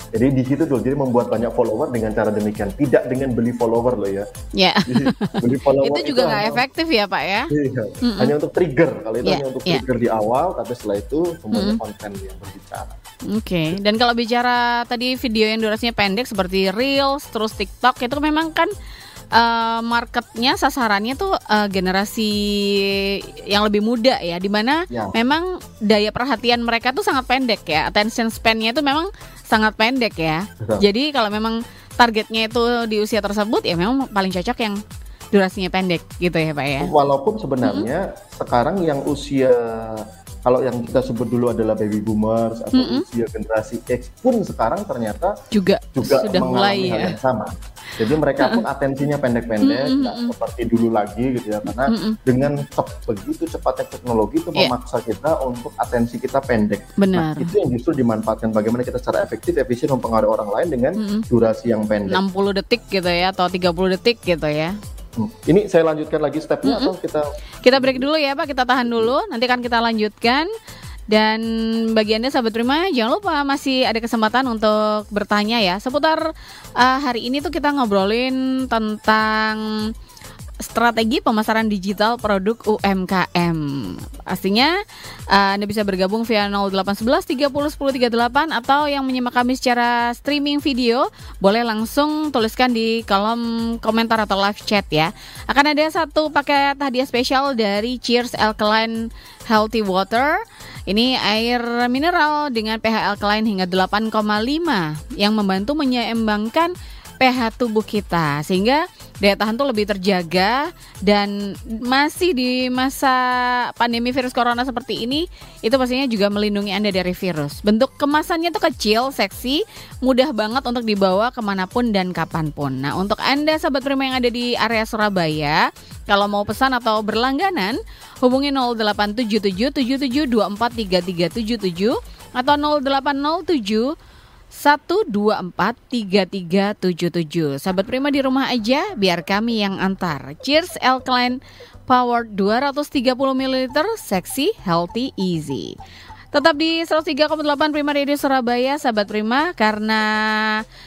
Jadi di situ dulu, jadi membuat banyak follower dengan cara demikian, tidak dengan beli follower loh ya. Ya. Jadi, beli follower itu juga nggak efektif ya Pak ya. Iya, hanya untuk trigger. Kalau itu Iya, hanya untuk iya. trigger di awal, tapi setelah itu semuanya konten yang berbicara. Oke, dan kalau bicara tadi video yang durasinya pendek seperti Reels, terus TikTok itu memang kan eh, marketnya sasarannya tuh eh, generasi yang lebih muda ya, di mana Ya. memang daya perhatian mereka tuh sangat pendek ya, attention span-nya itu memang sangat pendek ya. Betul. Jadi kalau memang targetnya itu di usia tersebut ya memang paling cocok yang durasinya pendek gitu ya Pak ya. Walaupun sebenarnya sekarang yang usia kalau yang kita sebut dulu adalah baby boomers atau usia generasi X pun sekarang ternyata Juga, juga sudah mengalami mulai hal ya. yang sama. Jadi mereka pun atensinya pendek-pendek, nggak seperti dulu lagi gitu ya, karena dengan cep- begitu cepatnya teknologi itu Iya. memaksa kita untuk atensi kita pendek. Benar. Nah, itu yang justru dimanfaatkan bagaimana kita secara efektif, efisien mempengaruhi orang lain dengan durasi yang pendek. 60 detik gitu ya atau 30 detik gitu ya. Hmm. Ini saya lanjutkan lagi stepnya atau kita Kita break dulu ya Pak, kita tahan dulu. Nanti kan kita lanjutkan. Dan bagi Anda sahabat Prima, jangan lupa masih ada kesempatan untuk bertanya ya seputar uh, hari ini tuh kita ngobrolin tentang strategi pemasaran digital produk UMKM. Pastinya uh, Anda bisa bergabung via 0811 30 10 38 atau yang menyimak kami secara streaming video boleh langsung tuliskan di kolom komentar atau live chat ya. Akan ada satu paket hadiah spesial dari Cheers Alkaline Healthy Water. Ini air mineral dengan pH alkaline hingga 8,5 yang membantu menyeimbangkan pH tubuh kita sehingga daya tahan tuh lebih terjaga. Dan masih di masa pandemi virus corona seperti ini itu pastinya juga melindungi anda dari virus. Bentuk kemasannya tuh kecil seksi mudah banget untuk dibawa ke mana pun dan kapan pun. Nah untuk anda sahabat prima yang ada di area Surabaya kalau mau pesan atau berlangganan hubungi 087777243377 atau 0807 1243377 Sahabat Prima di rumah aja biar kami yang antar. Cheers Alkaline Power 230 ml Seksi Healthy Easy. Tetap di 103,8 Prima Radio Surabaya Sahabat Prima Karena